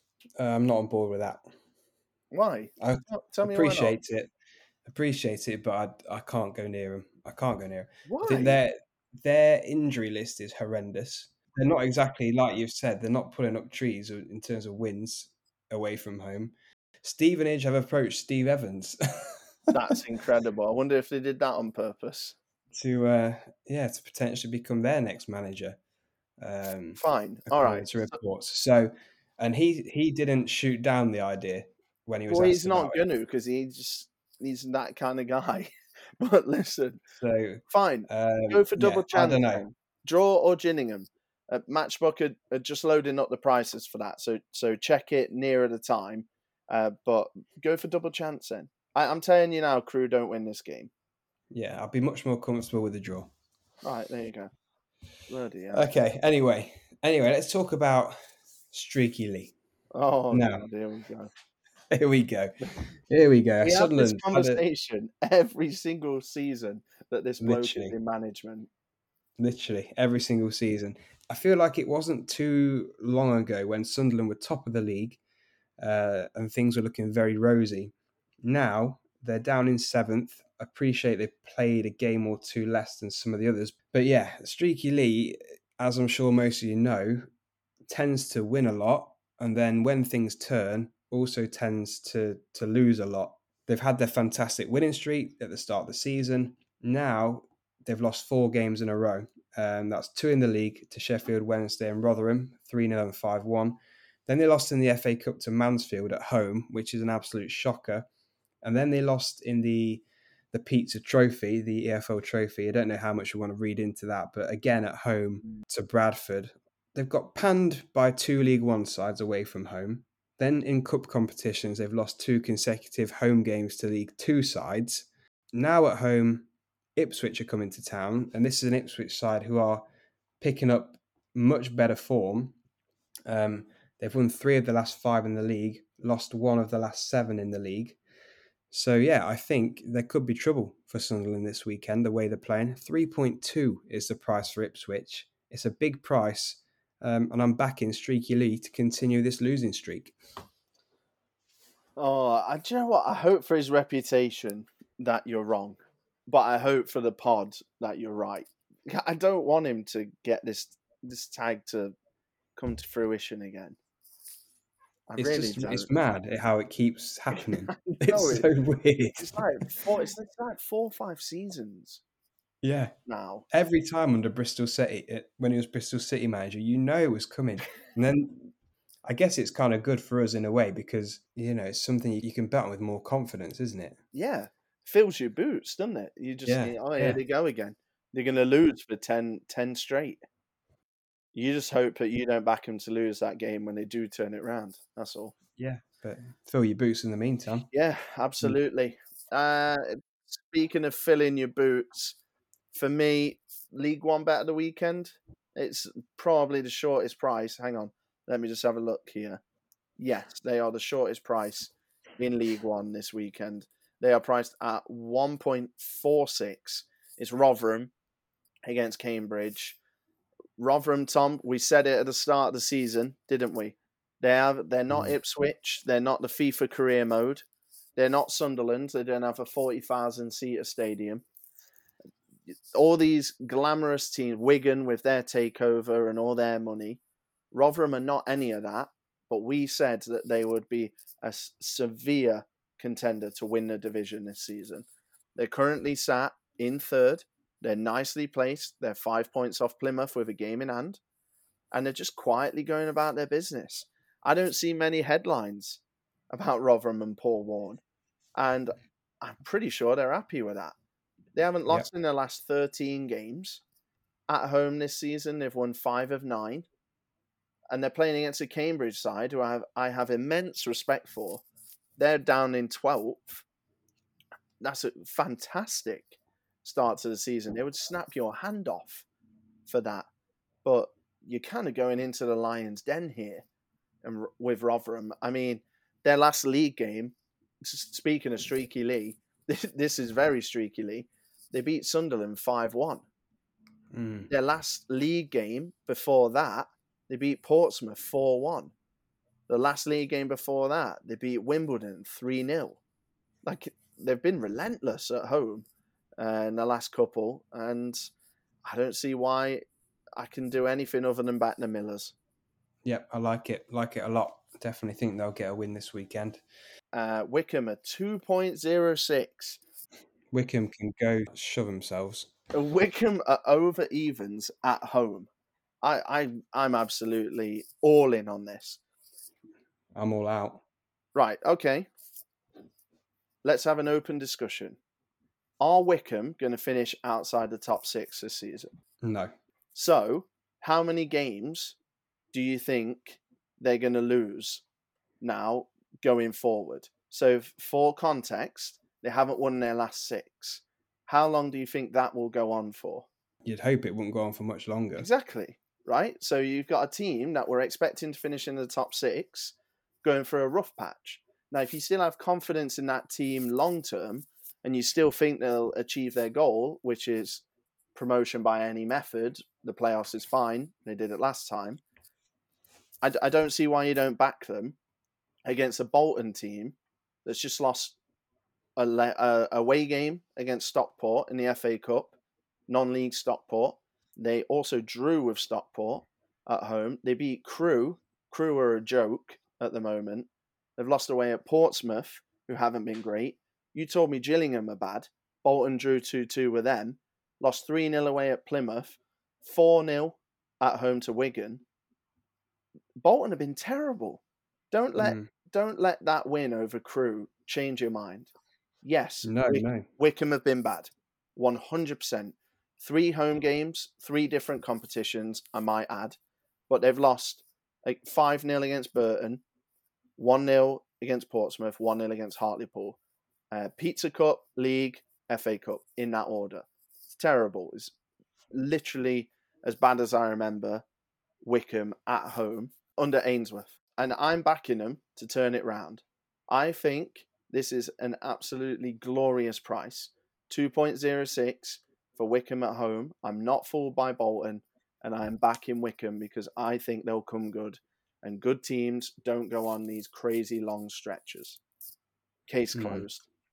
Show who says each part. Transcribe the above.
Speaker 1: Uh, I'm not on board with that.
Speaker 2: Why?
Speaker 1: I
Speaker 2: Tell- Tell me why
Speaker 1: appreciate it, appreciate it, but I, I can't go near them. I can't go near.
Speaker 2: Why?
Speaker 1: I think their their injury list is horrendous. They're not exactly like you've said. They're not pulling up trees in terms of wins away from home. Stevenage have approached Steve Evans
Speaker 2: That's incredible. I wonder if they did that on purpose.
Speaker 1: to uh, yeah to potentially become their next manager. Um,
Speaker 2: Fine. All right.
Speaker 1: to reports. So, and he he didn't shoot down the idea when he was.
Speaker 2: Well, he's not going to because he just he's that kind of guy. but listen,
Speaker 1: So
Speaker 2: fine.
Speaker 1: um,
Speaker 2: Go for
Speaker 1: yeah,
Speaker 2: double
Speaker 1: I
Speaker 2: chance.
Speaker 1: don't know.
Speaker 2: Draw or Gillingham. Uh, Matchbook are, are just loading up the prices for that, so so check it nearer the time. Uh, but go for double chance then. I, I'm telling you now, Crewe don't win this game.
Speaker 1: Yeah, I'd be much more comfortable with a draw.
Speaker 2: All right, there you go. Bloody hell.
Speaker 1: Okay. Anyway, anyway, let's talk about Streaky Lee.
Speaker 2: Oh
Speaker 1: No.
Speaker 2: there we go.
Speaker 1: Here we go. Here we go.
Speaker 2: We have this
Speaker 1: had a-
Speaker 2: conversation every single season that this bloke is in management.
Speaker 1: literally every single season. I feel like it wasn't too long ago when Sunderland were top of the league uh, and things were looking very rosy. Now they're down in seventh. Appreciate they played a game or two less than some of the others. But yeah, Streaky Lee, as I'm sure most of you know, tends to win a lot. And then when things turn, also tends to, to lose a lot. They've had their fantastic winning streak at the start of the season. Now they've lost four games in a row. Um, that's two in the league to Sheffield Wednesday and Rotherham, 3 0 and 5 1. Then they lost in the FA Cup to Mansfield at home, which is an absolute shocker. And then they lost in the the Pizza Trophy, the EFL Trophy. I don't know how much we want to read into that, but again at home to Bradford. They've got panned by two League One sides away from home. Then in cup competitions, they've lost two consecutive home games to League Two sides. Now at home, Ipswich are coming to town, and this is an Ipswich side who are picking up much better form. Um, they've won three of the last five in the league, lost one of the last seven in the league. So yeah, I think there could be trouble for Sunderland this weekend. The way they're playing, three point two is the price for Ipswich. It's a big price, um, and I'm backing Streaky Lee to continue this losing streak.
Speaker 2: Oh, I, do you know what? I hope for his reputation that you're wrong, but I hope for the pod that you're right. I don't want him to get this this tag to come to fruition again. I
Speaker 1: It's
Speaker 2: really
Speaker 1: just
Speaker 2: don't.
Speaker 1: it's mad how it keeps happening.
Speaker 2: Know
Speaker 1: it's
Speaker 2: it-
Speaker 1: so weird.
Speaker 2: It's like four. It's, like four or five seasons
Speaker 1: Yeah,
Speaker 2: now.
Speaker 1: every time under Bristol City, it, when he was Bristol City manager, you know it was coming. And then I guess it's kind of good for us in a way because you know it's something you can bet on with more confidence, isn't it?
Speaker 2: Yeah, fills your boots, doesn't it? You just
Speaker 1: Yeah,
Speaker 2: oh,
Speaker 1: yeah.
Speaker 2: here they go again. They're going to lose for 10, 10 straight. You just hope that you don't back them to lose that game when they do turn it round. That's all.
Speaker 1: Yeah, but fill your boots in the meantime.
Speaker 2: Yeah, absolutely. Uh, speaking of filling your boots, for me, League One bet of the weekend. It's probably the shortest price. Hang on, let me just have a look here. Yes, they are the shortest price in League One this weekend. They are priced at one point four six. It's Rotherham against Cambridge. Rotherham, Tom, we said it at the start of the season, didn't we? They have. They're not
Speaker 1: Mm.
Speaker 2: Ipswich. They're not the FIFA career mode. They're not Sunderland. They don't have a forty thousand seater stadium. All these glamorous teams, Wigan with their takeover and all their money. Rotherham are not any of that. But we said that they would be a severe contender to win the division this season. They're currently sat in third. They're nicely placed. They're five points off Plymouth with a game in hand. And they're just quietly going about their business. I don't see many headlines about Rotherham and Paul Warne. And I'm pretty sure they're happy with that. They haven't
Speaker 1: Yep.
Speaker 2: lost in their last 13 games. At home this season, they've won five of nine. And they're playing against a Cambridge side who I have, I have immense respect for. They're down in 12th. That's a fantastic start to the season. They would snap your hand off for that. But you're kind of going into the Lions' den here, and with Rotherham. I mean, their last league game. Speaking of streaky Lee, this is very streaky Lee. They beat Sunderland five one.
Speaker 1: Mm.
Speaker 2: Their last league game before that, they beat Portsmouth 4 1. The last league game before that, they beat Wimbledon 3 0. Like, they've been relentless at home uh, in the last couple, and I don't see why I can do anything other than back the Millers.
Speaker 1: Yep, I like it. Like it a lot. Definitely think they'll get a win this weekend.
Speaker 2: Uh, Wycombe at 2.06.
Speaker 1: Wycombe can go shove themselves.
Speaker 2: Wycombe are over evens at home. I, I, I'm absolutely all in on this.
Speaker 1: I'm all out.
Speaker 2: Right, okay. Let's have an open discussion. Are Wycombe going to finish outside the top six this season?
Speaker 1: No.
Speaker 2: So, how many games do you think they're going to lose now going forward? So, for context, they haven't won their last six. How long do you think that will go on for?
Speaker 1: You'd hope it wouldn't go on for much longer.
Speaker 2: Exactly. Right. So you've got a team that we're expecting to finish in the top six, going for a rough patch. Now, if you still have confidence in that team long term, and you still think they'll achieve their goal, which is promotion by any method, the playoffs is fine. They did it last time. I, d- I don't see why you don't back them against a Bolton team that's just lost a, le- a away game against Stockport in the FA Cup, non-league Stockport. They also drew with Stockport at home. They beat Crewe. Crewe are a joke at the moment. They've lost away at Portsmouth, who haven't been great. You told me Gillingham are bad. Bolton drew 2 2 with them. Lost 3 0 away at Plymouth. 4 0 at home to Wigan. Bolton have been terrible. Don't let
Speaker 1: Mm.
Speaker 2: don't let that win over Crewe change your mind. Yes,
Speaker 1: No,
Speaker 2: Wick-
Speaker 1: no.
Speaker 2: Wycombe have been bad. 100%. Three home games, three different competitions, I might add. But they've lost like 5 0 against Burton, 1 0 against Portsmouth, 1 0 against Hartlepool. Uh, Pizza Cup, League, FA Cup, in that order. It's terrible. It's literally as bad as I remember Wycombe at home under Ainsworth. And I'm backing them to turn it round. I think this is an absolutely glorious price. 2.06 for Wycombe at home. I'm not fooled by Bolton, and I am backing Wycombe because I think they'll come good. And good teams don't go on these crazy long stretches. Case
Speaker 1: Hmm.
Speaker 2: closed.